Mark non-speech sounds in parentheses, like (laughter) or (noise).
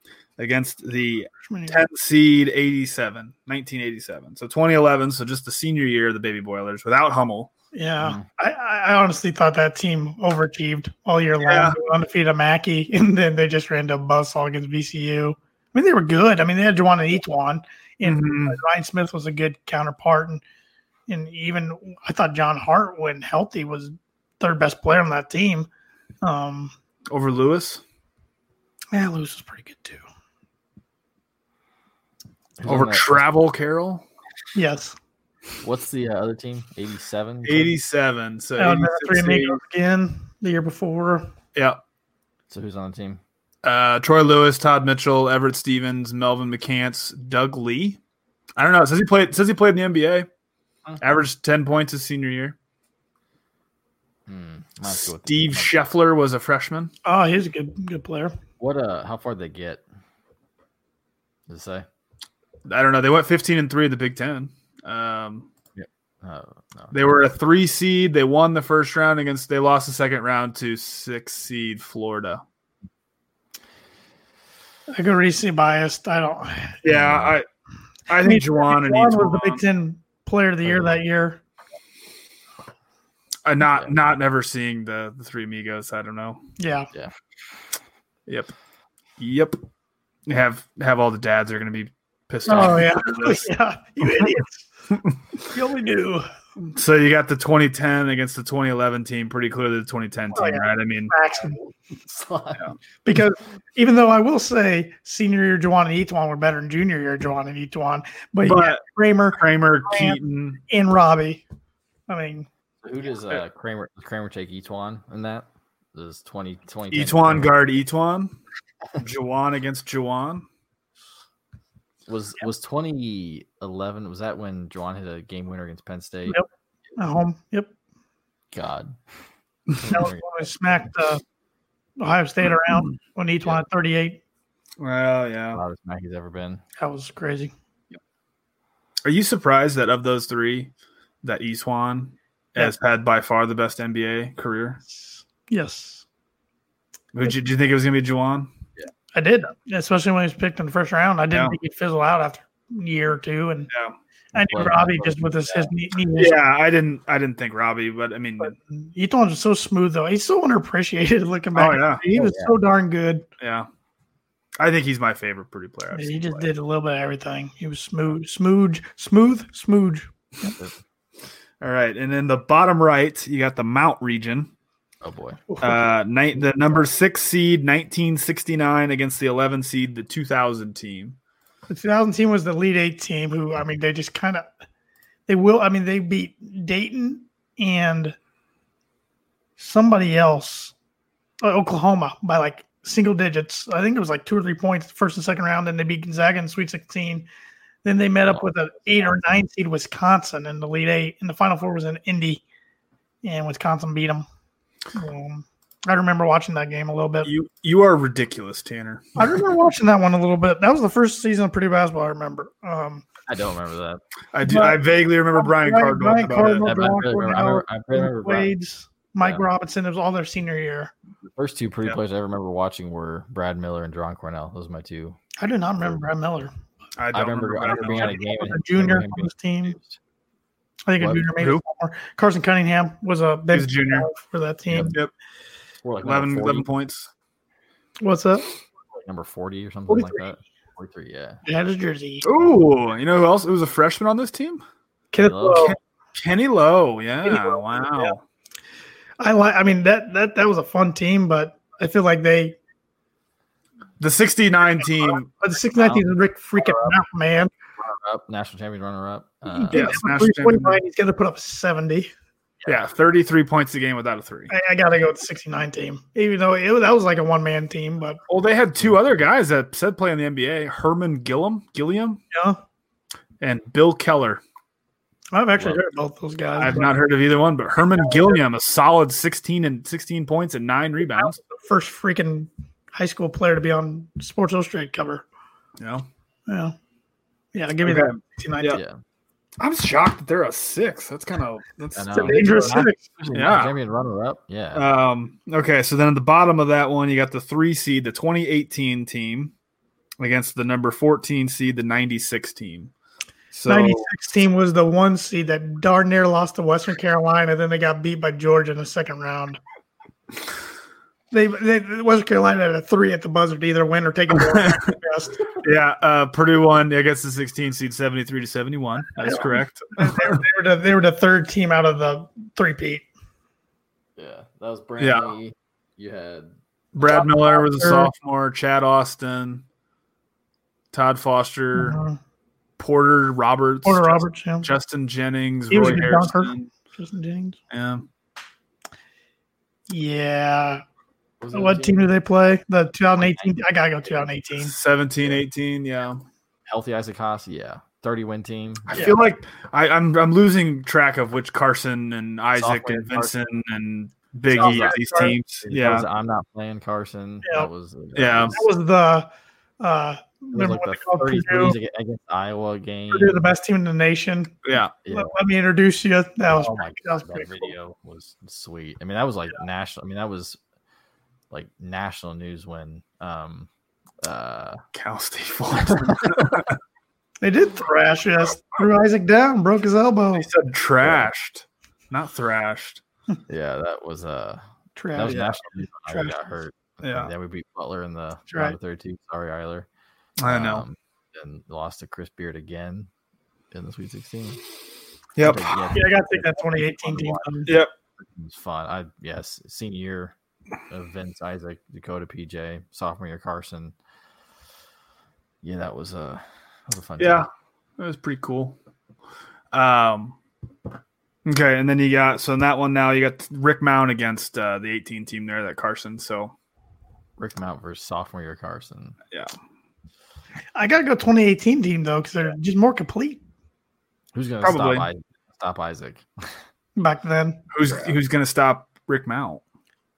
against the Freshman year. 10 seed 87 1987 so 2011 so just the senior year of the baby boilers without hummel Yeah, Mhm. I, I I honestly thought that team overachieved all year Yeah. long. (laughs) They were Undefeated at Mackey, (laughs) and then they just ran to a buzzsaw against VCU. I mean, they were good. I mean, they had Juwan and Etwan, and uh, Mhm. Ryan Smith was a good counterpart, and and even I thought John Hart, when healthy, was third best player on that team. Um, over lewis yeah, Lewis was pretty good too. Who's on over that- travel carroll Yes, What's the uh, other team? 87? 87 so And, uh, 86 three seed. amigos again the year before. yeah So who's on the team? Uh, Troy Lewis, Todd Mitchell, Everett Stevens, Melvin McCants, Doug Lee. I don't know. It Says he played. it Says he played in the NBA. Huh. Averaged ten points his senior year. Hmm. Might have to go with the- Steve Scheffler was a freshman. Oh, he's a good good player. What? Uh, how far did they get? Does it say? I don't know. They went fifteen and three in the Big Ten. Um, Oh, no. (laughs) they were a three seed. They won the first round against. They lost the second round to six seed Florida. I go recently biased. I don't. Yeah, I. I think Juwan and Juwan was the Etwan. Big Ten Player of the Year that year. Uh, not not never seeing the the three amigos. I don't know. Yeah, (laughs) Yep. Yep. Have have all the dads are going to be pissed Oh, off. (laughs) yeah. after this. yeah. You idiots! (laughs) you only knew. So you got the 2010 against the 2011 team, pretty clearly the 2010 team, Oh, yeah. right? I mean, Because even though I will say senior year Juwan and Etwan were better than junior year Juwan and Etwan, but, you But- got Kramer Kramer, Yeah. Keaton, and Robbie. I mean, Who does uh, Kramer? Does Kramer take Etwan in that? Does 20, 20 Etwan guard Etwan, Jawan against Jawan. was was twenty eleven? Was that when Juwan hit a game winner against Penn State? Yep. at home, yep, (laughs) God. that was when we smacked uh, Ohio State around Mm-hmm. when Etwan had 38. Well, yeah. Loudest Mac he's ever been. That was crazy. Are you surprised that of those three, that Iswan Yeah. has had by far the best NBA career? Yes, Would you, do you think it was going to be Juwan? I did. Especially when he was picked in the first round, I didn't Yeah. think he'd fizzle out after a year or two. And Yeah. I knew Well, Robbie well, just with his, his knee, knee issue. Yeah, I didn't. I didn't think Robbie, but I mean, But Eton was so smooth though. He's so underappreciated (laughs) looking back. Oh, yeah. He was so darn good. yeah, I think he's my favorite Purdue player. I've He seen just play. did a little bit of everything. He was smooth, smooth, smooth, smooth. All right, and then the bottom right, you got the Mount region. (laughs) Oh boy. Uh, ni- the number six seed, 1969, against the 11 seed, the 2000 team. The 2000 team was the lead eight team who, I mean, they just kind of, they will, I mean, they beat Dayton and somebody else, uh, Oklahoma, by like single digits. I think it was like two or three points first and second round. Then they beat Gonzaga in Sweet 16. Then they met up with an eight or nine seed Wisconsin in the lead eight. And the final four was in Indy, and Wisconsin beat them. Um, I remember watching that game a little bit. You you are ridiculous, Tanner. I remember watching that one a little bit. That was the first season of Purdue basketball I remember. Um, I don't remember that. I do. But- I vaguely remember Brian Brian- Cardinal. Brian about Cardinal. it. Yeah, but I really Blanco, remember, I remember, I remember Brad- Wades, Mike Yeah. Robinson. It was all their senior year. the first two pretty Yeah. plays I remember watching were Brad Miller and John Cornell. Those are my two. I do not remember Brad Miller. I, don't I remember, I remember being Brian at a game. was and a junior him on being this team. confused. I think a What? junior maybe Who? sophomore. Carson Cunningham was a big He's a junior. for that team. Yep, Scored like number 11, 40, 11 points. What's up? number 40 or something like that. 43, yeah. He had his jersey. Ooh, you know who else? It was a freshman on this team. Kenneth Hello? Lowe. Kenny Lowe. Yeah. Kenny Lowe, Wow. yeah. I like. I mean that that that was a fun team, but I feel like they. The 69 (laughs) team. But the 69 team is Rick freaking out, man. Up, national champion runner up. (laughs) Uh, Yeah. smash them. 329, he's going to put up 70. Yeah. 33 points a game without a three. I, I got to go with the 69 team, even though it, that was like a one man team, but Well, they had two other guys that said play in the NBA Herman Gillum, Gilliam you know, and Bill Keller. I've actually Love it. heard both those guys. I've not heard of either one, but Herman Gilliam, a solid 16 and 16 points and nine rebounds. first freaking high school player to be on Sports Illustrated cover. You know, Yeah, yeah, give me Okay. that. 69. Yeah. yeah. I'm shocked that they're a six. That's kind of that's I know. It's a dangerous Yeah. six. Uh, Yeah. Champion runner up. Yeah. um okay. So then at the bottom of that one, you got the three seed, the 2018 team, against the number 14 seed, the 96 team. So 96 team was the one seed that darn near lost to Western Carolina. Then they got beat by Georgia in the second round. They, they Western Carolina had a three at the buzzer to either win or (laughs) take a more best. yeah, uh, Purdue won against the 16 seed, 73 to 71. That's correct. They were, they, were the, they were the third team out of the three peat. yeah. That was Yeah. Brandy. You had Brad Miller was a Foster. sophomore. Chad Austin, Todd Foster, Porter Roberts, Uh-huh. Porter Justin- Roberts, yeah. Justin Jennings, He was Roy a good Harrison. dunker. Justin Jennings. Yeah. Yeah. was it What a team game? do they play? The 2018. I gotta go 2018. 17, 18. Yeah. Healthy Isaac Haas. Yeah. 30 win team. I Yeah. feel like I, I'm I'm losing track of which Carson and Isaac Sophomore and Carson. Vincent and Sophomore Biggie are these Carson. teams. That Yeah. was I'm not playing Carson. Yeah. That was Yeah. That was, That was the uh, it was remember what like the they called 30s Purdue. against, against Iowa game. Purdue, the best team in the nation. Yeah. Yeah. Let, let me introduce you. That was oh my that was god, that pretty cool. video was sweet. I mean, that was like national. I mean, that was like national news when um uh Cal State Fullerton. They did thrash us. Threw Isaac down, broke his elbow. (laughs) they said trashed, not thrashed. yeah, that was uh that Trash. was national news when Iowa Trash. got hurt. Yeah. Then we beat Butler in the That's round right. of 32. Sorry, Eiler. I know. Um, and lost to Chris Beard again in the Sweet 16. yep. Yeah, Yeah, I gotta take that 2018 team. Yep. It was fun. I yes, senior year of Vince Isaac, Dakota PJ, sophomore year Carson. Yeah, that was a that was a fun. Yeah. time. That was pretty cool. Um Okay, and then you got so in that one now you got Rick Mount against uh, the 18 team there that Carson. So Rick Mount versus sophomore year Carson. I gotta go 2018 team though because they're just more complete Who's gonna Probably. stop Isaac? Stop Isaac. back then. who's who's going to stop Rick Mount?